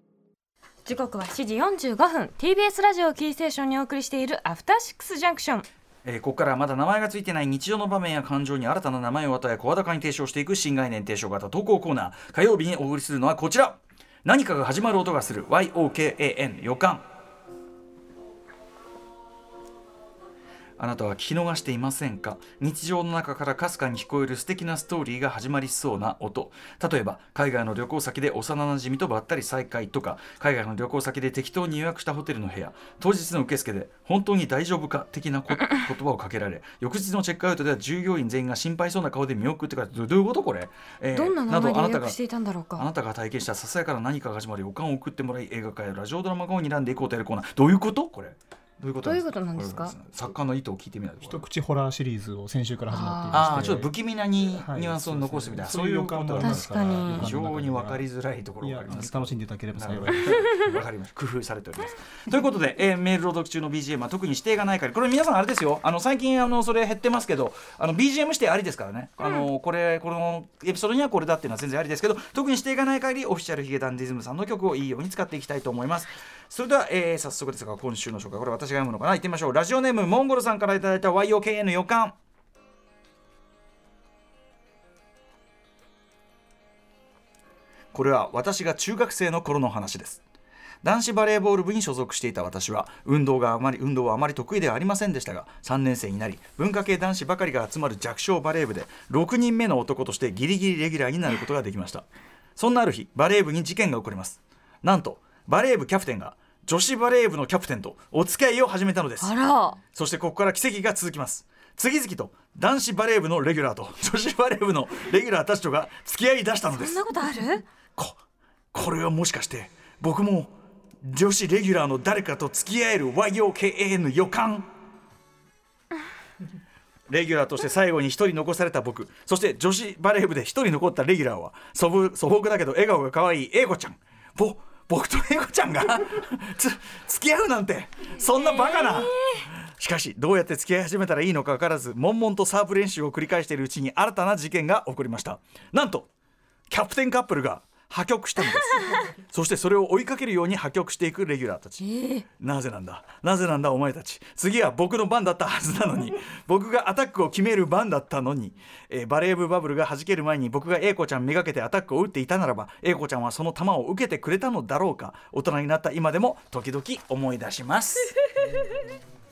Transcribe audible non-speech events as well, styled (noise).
時刻は7時45分 TBS ラジオをキーステーションにお送りしているアフターシックスジャンクションえーここからはまだ名前がついてない日常の場面や感情に新たな名前を与え声高に提唱していく新概念提唱型投稿コーナー火曜日にお送りするのはこちら何かが始まる音がする YOKAN 予感あなたは聞き逃していませんか日常の中からかすかに聞こえる素敵なストーリーが始まりそうな音例えば海外の旅行先で幼なじみとばったり再会とか海外の旅行先で適当に予約したホテルの部屋当日の受付で本当に大丈夫か的 (laughs) なこ言葉をかけられ翌日のチェックアウトでは従業員全員が心配そうな顔で見送ってからどどういうことこれ、えーどんな名前どで予あなたが約していたんだろうあなかたが体験したささやかな何かが始まり予感を送ってもらい映画化やラジオドラマ化を睨んでいこうとやるコーナーどういうことこれどういうことどういうことなんですかこれ作家の意図を聞いてみないと一口ホラーシリーズを先週から始まっていましてああちょっと不気味なにニはいュアンスを残すみたいな、そうそういいうう予こ感もとあはりますから確かに非常に分かりづづらいところいがやあります楽しんでいただければなる幸ほいどわかりました工夫されておりますということで、えーメール朗読中の BGM は特に指定がないからこれ皆さんあれですよあの最近あのそれ減ってますけどあの BGM 指定ありですからね、あのこれこのエピソードにはこれだっていうのは全然ありですけど特に指定がない限りオフィシャルヒゲダンディズムさんの曲をいいように使っていきたいと思いますそれでは、えー早速ですが今週の紹介これ私が読むのかな行ってみましょうラジオネームモンゴルさんからいただいた YOKN 予感これは私が中学生の頃の話です男子バレーボール部に所属していた私は運動があまり運動はあまり得意ではありませんでしたが3年生になり文化系男子ばかりが集まる弱小バレー部で6人目の男としてギリギリレギュラーになることができましたそんなある日バレー部に事件が起こりますなんとバレー部キャプテンが女子バレー部のキャプテンとお付き合いを始めたのですあらそしてここから奇跡が続きます。次々と男子バレー部のレギュラーと女子バレー部のレギュラーたちとが付き合い出したのでそんすな。ことあるこ、これはもしかして僕も女子レギュラーの誰かと付き合える YOKAN 予感 (laughs) レギュラーとして最後に1人残された僕そして女子バレー部で1人残ったレギュラーは素朴素朴だけど笑顔が可愛い英子ちゃんぼ僕と英子ちゃんが (laughs) つ付き合うなんてそんなバカな、しかしどうやって付き合い始めたらいいのか分からず悶々とサーブ練習を繰り返しているうちに新たな事件が起こりましたなんとキャプテンカップルが破局したのですそしてそれを追いかけるように破局していくレギュラーたち、なぜなんだなぜなんだお前たち次は僕の番だったはずなのに僕がアタックを決める番だったのに、えーバレー部バブルが弾ける前に僕が英子ちゃんめがけてアタックを打っていたならば英子ちゃんはその球を受けてくれたのだろうか大人になった今でも時々思い出します